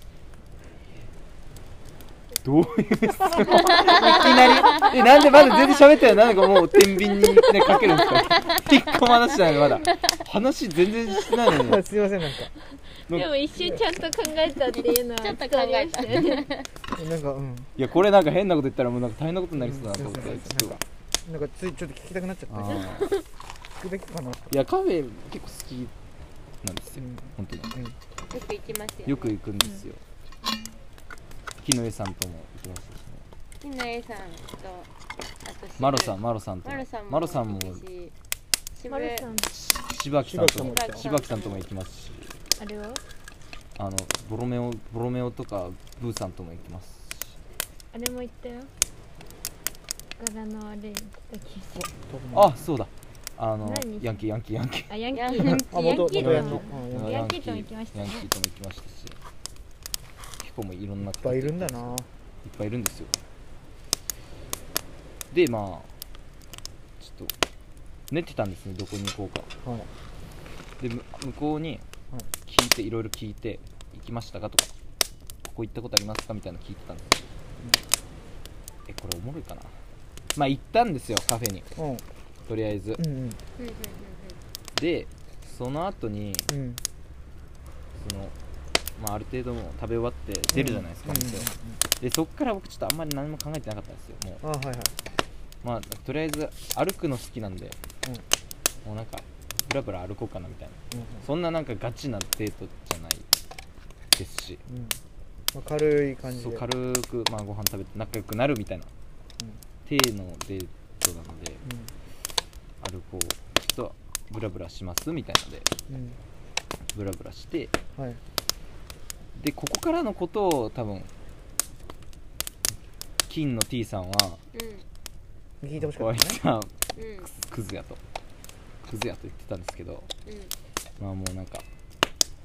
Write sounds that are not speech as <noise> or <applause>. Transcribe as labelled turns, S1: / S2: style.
S1: どういう質問いきなりえ <laughs> なんでまだ全然喋ってないなんかもう天秤に、ね、かけるんですか一個も話してないのまだ話全然してないのに <laughs>
S2: すいませんなんか
S3: でも一周ちゃんと考えたっていうのは
S4: ちょっと考えた
S3: 伝わりましたよね
S2: なんかうん
S1: いやこれなんか変なこと言ったらもうなんか大変なことになりそうだなと思って
S2: うん
S1: ちょっと
S2: なんかついちょっと聞きたくなっちゃった
S1: あー
S2: 聞くべきかなって
S1: いやカフェ結構好きなんですよ
S2: うん
S1: 本当に
S4: よく行きますよね
S1: よく行くんですよ木の絵さんとも行きましたしね
S4: 木の A さんとあと
S1: マロさんマロさんと
S4: マロさんも
S1: マロさんも
S4: 行くし渋
S3: マル
S4: 谷
S3: さん
S1: 柴木さんとも
S4: 柴木さんも
S1: 柴木さんとも行きますし
S3: あれは
S1: あのボロメオボロメオとかブーさんとも行きますし
S3: あれも言ったよ柄の悪い時
S1: あそうだあの
S3: 何
S1: ヤンキーヤンキーヤンキー
S3: あヤンキ
S4: ヤンキ
S3: ー
S4: ー
S2: あ元元
S3: ヤ
S2: ヤ
S3: ン
S2: ン
S3: キー
S2: キー
S3: と
S2: うんうんいっ
S3: ヤンキーとも行きましたね
S1: ヤンキーとも行きましたし結構もういろんな方
S2: ぱいいるんだない
S1: っぱいいるんですよでまあちょっと寝てたんですねどこに行こうか
S2: はい
S1: でむ向こうに聞いていろいろ聞いて「行きましたか?」とか「ここ行ったことありますか?」みたいなの聞いてたんですよえこれおもろいかなまあ行ったんですよカフェに
S2: うん
S1: とりあえず
S2: うん
S4: うんうんうん
S1: でその後に
S2: うんうん
S1: そのまあある程度もう食べ終わって出るじゃないですか、
S2: うん
S1: 店をでそっから僕ちょっとあんまり何も考えてなかったんですよもう
S2: あはいはい
S1: まあとりあえず歩くの好きなんで、
S2: うん
S1: もうなんかぶらぶら歩こうかなみたいな
S2: うん
S1: そんななんかガチなデートじゃないですし
S2: うんまあ軽い感じで
S1: そう軽く、まあ、ご飯食べて仲良くなるみたいな、手のデートなので歩こうちょっとブラブラしますみたいなので
S2: うんうん
S1: ブラブラして
S2: はい
S1: でここからのことを多分金の T さんは
S2: 聞いてほしか
S1: こ
S2: っ
S1: い
S2: たね
S1: つは
S4: うんうん
S1: クズやとクズやと言ってたんですけど
S4: うん
S1: まあもうなんか、ま